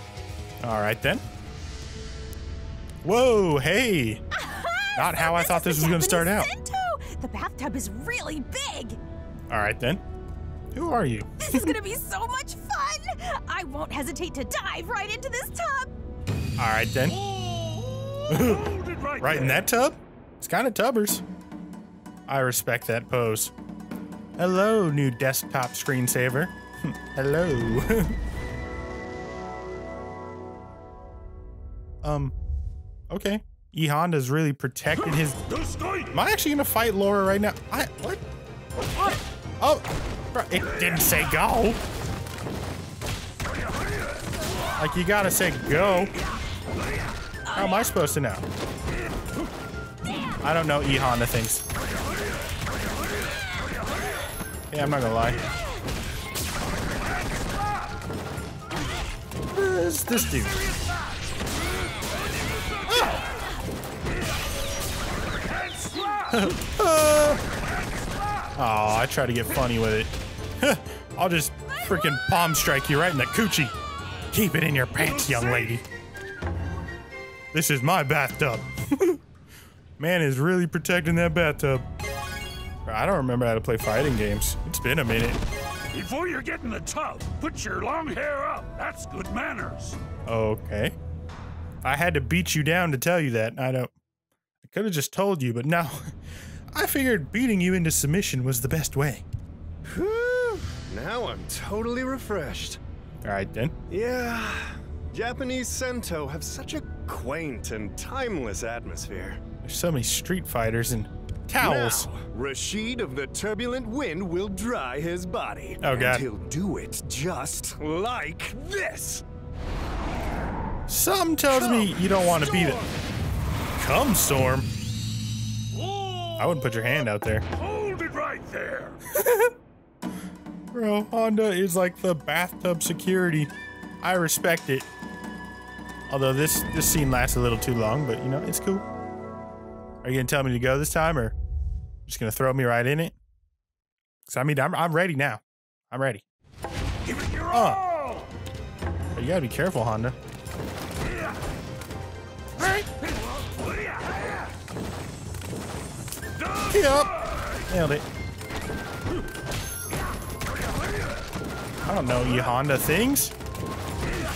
All right, then. Whoa, hey. Uh-huh. Not how I thought this was going to start out. Sento! The bathtub is really big. All right, then. Who are you? This is going to be so much fun. I won't hesitate to dive right into this tub. All right, then. Oh, Hold it right, Right in that tub? It's kind of tubbers. I respect that pose. Hello, new desktop screensaver. Hello. um, okay. E Honda's really protected his. Am I actually gonna fight Laura right now? I what? What? Oh, it didn't say go. Like you gotta say go. How am I supposed to know? I don't know E Honda things. Yeah, I'm not gonna lie. Where's this dude? Oh, I try to get funny with it. I'll just freaking palm strike you right in the coochie. Keep it in your pants, young lady. This is my bathtub. Man is really protecting that bathtub. I don't remember how to play fighting games. It's been a minute. Before you get in the tub, put your long hair up. That's good manners. Okay. I had to beat you down to tell you that. I don't. I could have just told you, but no. I figured beating you into submission was the best way. Whew, now I'm totally refreshed. All right then. Yeah, Japanese Sento have such a quaint and timeless atmosphere. There's so many street fighters and towels. Now, Rashid of the Turbulent Wind will dry his body. Oh, God. And he'll do it just like this. Something tells me you don't want to be the. Come, Storm. I wouldn't put your hand out there. Hold it right there. Bro, Honda is like the bathtub security. I respect it. Although this this scene lasts a little too long, but you know, it's cool. Are you gonna tell me to go this time or just gonna throw me right in it? Cause I mean I'm I'm ready now. I'm ready. Give it your Uh. all. You gotta be careful, Honda. Yep. Nailed it. I don't know you Honda things.